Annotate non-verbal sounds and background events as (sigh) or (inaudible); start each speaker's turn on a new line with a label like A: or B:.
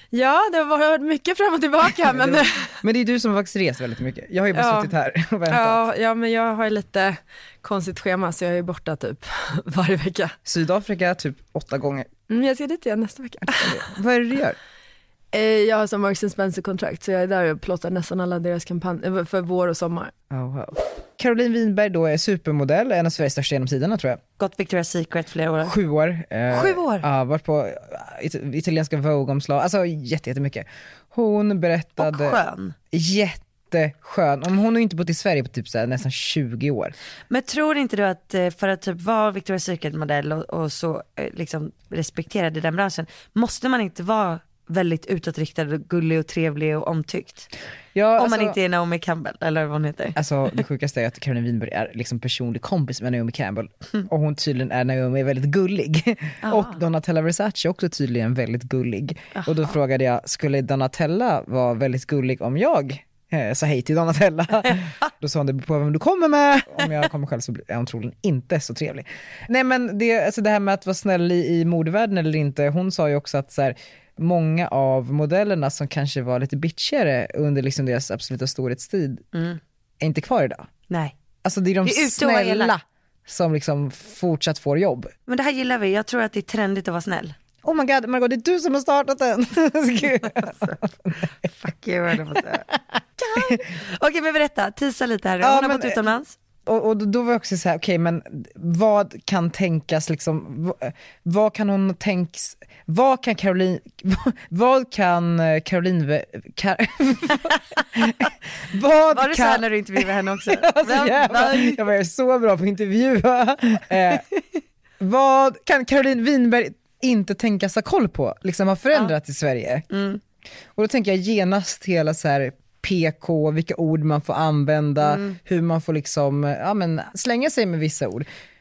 A: Ja, det har varit mycket fram och (laughs) tillbaka men,
B: Men det är du som har faktiskt rest väldigt mycket, jag har ju bara
A: Ja.
B: suttit här och väntat.
A: ja, ja, men jag har ju lite konstigt schema så jag är ju borta typ (laughs) varje vecka.
B: Sydafrika typ åtta gånger.
A: Mm, jag ska dit igen nästa vecka.
B: Vad är det du gör?
A: Eh, Jag har som Marks Spencer-kontrakt så jag är där och plåtar nästan alla deras kampanjer för vår och sommar.
B: Oh, wow. Caroline Winberg då är supermodell, en av Sveriges största genom tiderna tror jag.
C: Gått Victoria's Secret flera år.
B: Sju år. eh,
C: Sju år?
B: Ja, varit på eh, it- italienska Vogue-omslag, alltså jätte- jättemycket. Hon
C: Och
B: berättade...
C: skön.
B: jätteskön. Om hon har inte bott i Sverige på typ så här, nästan 20 år.
C: Men tror inte du att eh, för att typ vara Victoria's Secret-modell och, och så eh, liksom respekterad i den branschen, måste man inte vara väldigt utåtriktad och gullig och trevlig och omtyckt?
B: Ja,
C: Om man
B: alltså-
C: inte är Naomi Campbell eller vad hon heter.
B: Alltså det sjukaste är att Caroline Winberg är liksom personlig kompis med Naomi Campbell och hon tydligen är Naomi väldigt gullig. Och Donatella Versace är också tydligen väldigt gullig. Och då frågade jag, skulle Donatella vara väldigt gullig om jag eh, sa hej till Donatella? då sa hon, det beror på vem du kommer med. Om jag kommer själv så blir- är hon troligen inte så trevlig. Nej men det, alltså det här med att vara snäll i, i modevärlden eller inte, hon sa ju också att så här, många av modellerna som kanske var lite bitchigare under liksom deras absoluta storhetstid är inte kvar idag.
C: Nej.
B: Alltså det är de
C: Det är ute och är
B: snälla
C: elak.
B: som liksom fortsatt får jobb.
C: Men det här gillar vi, jag tror att det är trendigt att vara snäll.
B: Oh my god, Margot det är du som har startat
C: (laughs)
B: den.
C: Fuck you, höll jag på att (laughs) säga. Okej men berätta, tisa lite här. Hon
B: Ja,
C: har
B: men-
C: bott utomlands.
B: och, och då var jag också så här, okej men vad kan tänkas liksom, vad, vad kan hon tänks, vad kan Caroline, (laughs) vad, kan eh, Caroline, Ve- Kar, (laughs) vad
C: Var det så
B: kan
C: här när du intervjuade
B: (laughs)
C: henne också?
B: Alltså,
C: Vem-
B: jävlar,
C: vem-
B: jag var så bra på att intervjua. Eh, vad kan Caroline Winberg inte tänkas ha koll på, liksom har förändrat i Sverige?
C: Mm.
B: Och då tänker jag genast hela så här PK, vilka ord man får använda,
C: Mm.
B: hur man får liksom, ja, men, slänga sig med vissa ord.